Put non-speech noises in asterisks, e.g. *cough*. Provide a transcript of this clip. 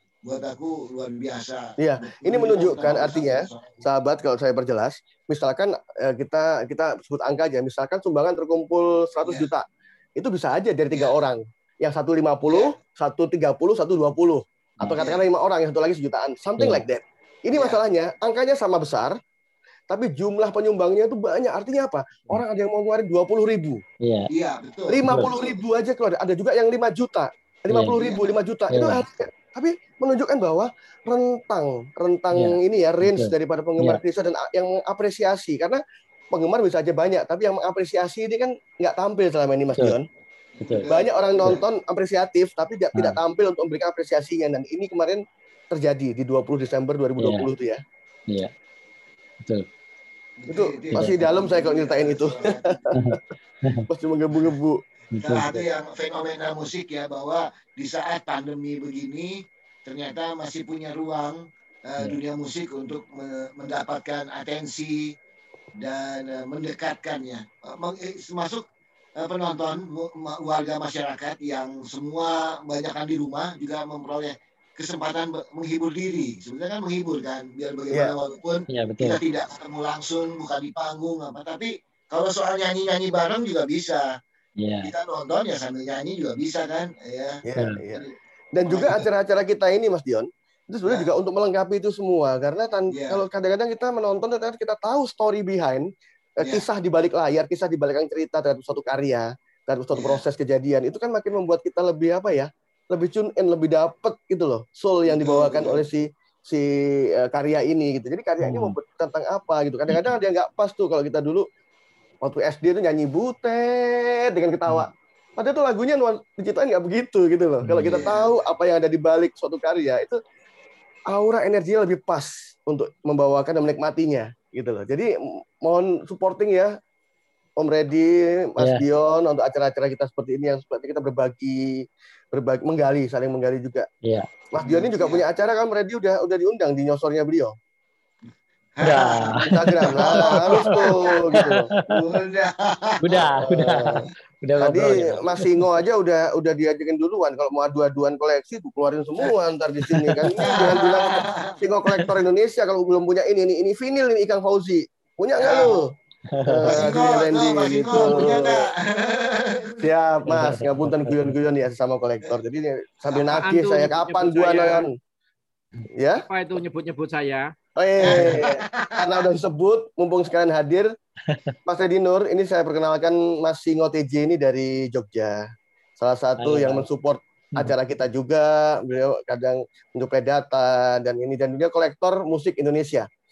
buat aku luar biasa. Iya, ini menunjukkan artinya, Sahabat, kalau saya perjelas, misalkan eh, kita kita sebut angka aja, misalkan sumbangan terkumpul 100 Iya. juta, itu bisa aja dari tiga Iya. orang, yang satu 50, satu 30, satu 20, atau Iya. katakanlah lima orang, yang satu lagi sejutaan, something Iya. like that. Ini Iya. masalahnya, angkanya sama besar, tapi jumlah penyumbangnya itu banyak. Artinya apa? Orang ada yang mau ngeluarin 20 ribu, Iya, Iya, betul. 50 ribu aja keluar. Ada juga yang 5 juta, 50 ribu, 5 juta. Itu Iya. harga. Tapi menunjukkan bahwa rentang, rentang Iya, ini ya range betul. daripada penggemar Iya. Kristen dan a- yang mengapresiasi. Karena penggemar bisa aja banyak, tapi yang mengapresiasi ini kan nggak tampil selama ini Mas Betul. Dion. Betul. Banyak orang nonton apresiatif, tapi tidak, Nah. tidak tampil untuk memberikan apresiasinya. Dan ini kemarin terjadi di 20 Desember 2020 itu ya. Iya. Betul. Itu masih dalam saya kalau nyeritain itu. *laughs* Pasti menggebu-gebu. Salah satu yang fenomena musik ya bahwa di saat pandemi begini ternyata masih punya ruang Ya. dunia musik untuk me- mendapatkan atensi dan eh, mendekatkannya. Termasuk eh, penonton mu- ma- warga masyarakat yang semua banyakkan di rumah juga memperoleh kesempatan menghibur diri. Sebenarnya kan menghibur kan biar bagaimana Ya. walaupun Iya, betul. kita tidak ketemu langsung bukan di panggung apa tapi kalau soal nyanyi-nyanyi bareng juga bisa Iya. kita nonton ya sambil nyanyi juga bisa kan ya Ya, Betul. iya. Dan juga acara-acara kita ini Mas Dion, itu sebenarnya Ya. juga untuk melengkapi itu semua. Karena tan- Ya. kalau kadang-kadang kita menonton ternyata kita tahu story behind, eh, Ya. kisah di balik layar, kisah di balik cerita terhadap suatu karya, terhadap suatu Ya. proses kejadian, itu kan makin membuat kita lebih apa ya, lebih tune in, lebih dapet gitu loh, soul yang dibawakan betul. oleh si si eh, karya ini gitu. Jadi karya ini Hmm. membuat tentang apa gitu. Kadang-kadang ada yang nggak pas tuh kalau kita dulu waktu SD itu nyanyi butet dengan ketawa. Padahal itu lagunya diciptain nggak begitu gitu loh. Kalau kita Iya. tahu apa yang ada di balik suatu karya itu aura energinya lebih pas untuk membawakan dan menikmatinya gitu loh. Jadi mohon supporting ya Om Reddy, Mas Iya. Dion untuk acara-acara kita seperti ini yang seperti kita berbagi berbagi menggali saling menggali juga. Iya. Mas Dion ini juga Iya. punya acara kan Om Reddy udah udah diundang di nyosornya beliau. Udah. Instagram lah harus tuh gitu. loh. udah Udah, udah. Udah Tadi ngobrol gitu. Mas Singo aja udah udah diajakin duluan kalau mau adu-aduan koleksi tuh keluarin semua ntar di sini kan. Ini jangan bilang Singo kolektor Indonesia kalau belum punya ini ini ini vinil ini Ikang Fauzi. Punya nggak lu? Mas Eh, Mas gitu. punya nggak? Siap Mas, ngapunten guyon-guyon ya sesama kolektor. Jadi ini sambil nagih saya kapan gua nonton. Ya? Apa itu nyebut-nyebut saya? Eh, *laughs* karena udah disebut, mumpung sekalian hadir, Mas Redi Nur, ini saya perkenalkan Mas Singo TJ ini dari Jogja. Salah satu Halo, yang mensupport Hmm. acara kita juga. Beliau kadang menyuplai data dan ini dan juga kolektor musik Indonesia.